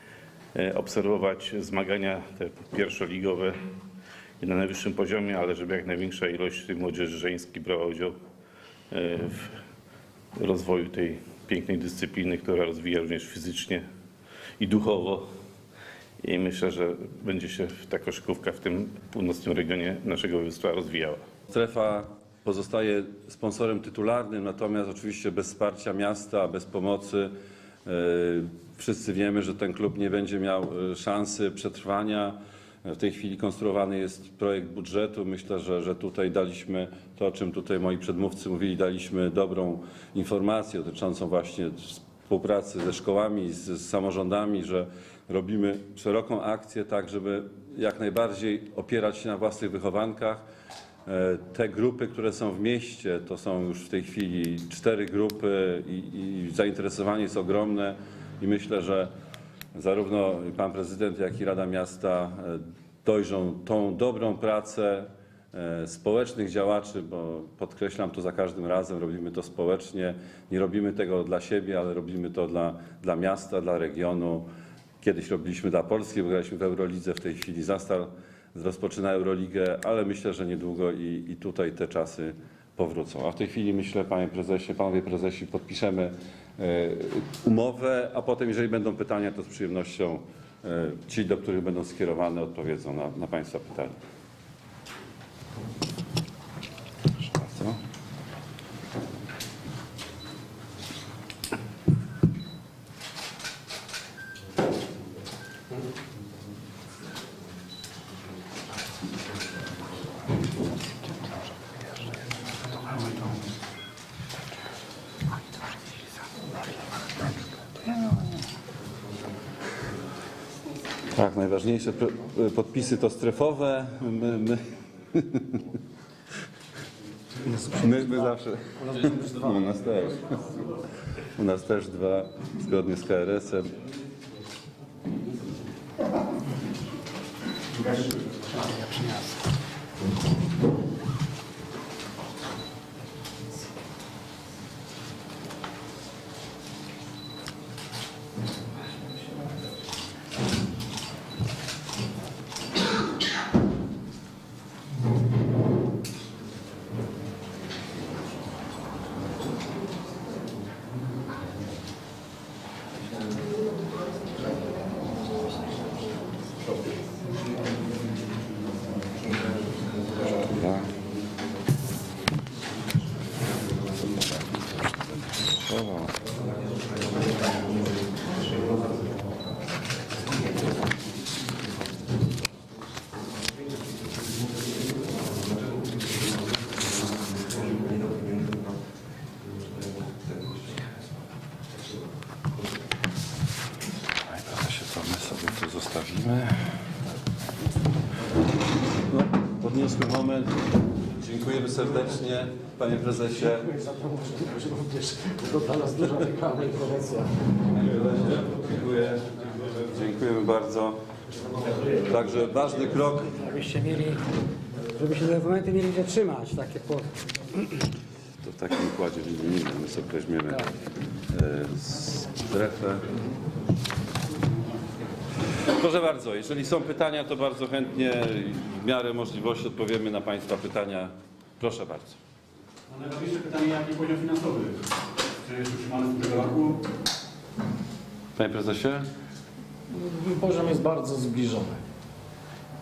obserwować zmagania te pierwszoligowe na najwyższym poziomie, ale żeby jak największa ilość tej młodzieży żeńskiej brała udział e, w rozwoju tej pięknej dyscypliny, która rozwija również fizycznie i duchowo. I myślę, że będzie się ta koszykówka w tym północnym regionie naszego województwa rozwijała. Strefa pozostaje sponsorem tytularnym, natomiast oczywiście bez wsparcia miasta, bez pomocy e, wszyscy wiemy, że ten klub nie będzie miał e, szansy przetrwania. W tej chwili konstruowany jest projekt budżetu. Myślę, że, że tutaj daliśmy to, o czym tutaj moi przedmówcy mówili, daliśmy dobrą informację dotyczącą właśnie współpracy ze szkołami, z, z samorządami, że robimy szeroką akcję tak, żeby jak najbardziej opierać się na własnych wychowankach. E, Te grupy, które są w mieście, to są już w tej chwili cztery grupy i, i zainteresowanie jest ogromne i myślę, że zarówno pan prezydent, jak i Rada Miasta e, dojrzą tą dobrą pracę e, społecznych działaczy, bo podkreślam to za każdym razem, robimy to społecznie, nie robimy tego dla siebie, ale robimy to dla, dla miasta, dla regionu. Kiedyś robiliśmy dla Polski, bo graliśmy w Eurolidze, w tej chwili Zastal rozpoczyna Euroligę, ale myślę, że niedługo i, i tutaj te czasy powrócą. A w tej chwili myślę, panie prezesie, panowie prezesi, podpiszemy e, umowę, a potem, jeżeli będą pytania, to z przyjemnością e, ci, do których będą skierowane, odpowiedzą na, na państwa pytania. Tak, najważniejsze pro- podpisy to strefowe. My, my, my, my zawsze. U nas też. U nas też dwa, zgodnie z KRS-em. Dwa. O. No, podnieśmy moment. Dziękujemy serdecznie, panie prezesie. Za tą możliwość również, to dla nas duża. Panie prezesie, dziękuję. Dziękujemy bardzo. Także ważny krok. Żebyście mieli, żeby się te momenty mieli gdzie trzymać, takie po, To w takim układzie wymienimy. My sobie weźmiemy e, strefę. Proszę bardzo, jeżeli są pytania, to bardzo chętnie w miarę możliwości odpowiemy na Państwa pytania. Proszę bardzo. Najważniejsze pytanie, jaki poziom finansowy? Czy jest utrzymany z tego roku? Panie prezesie? Poziom jest bardzo zbliżony,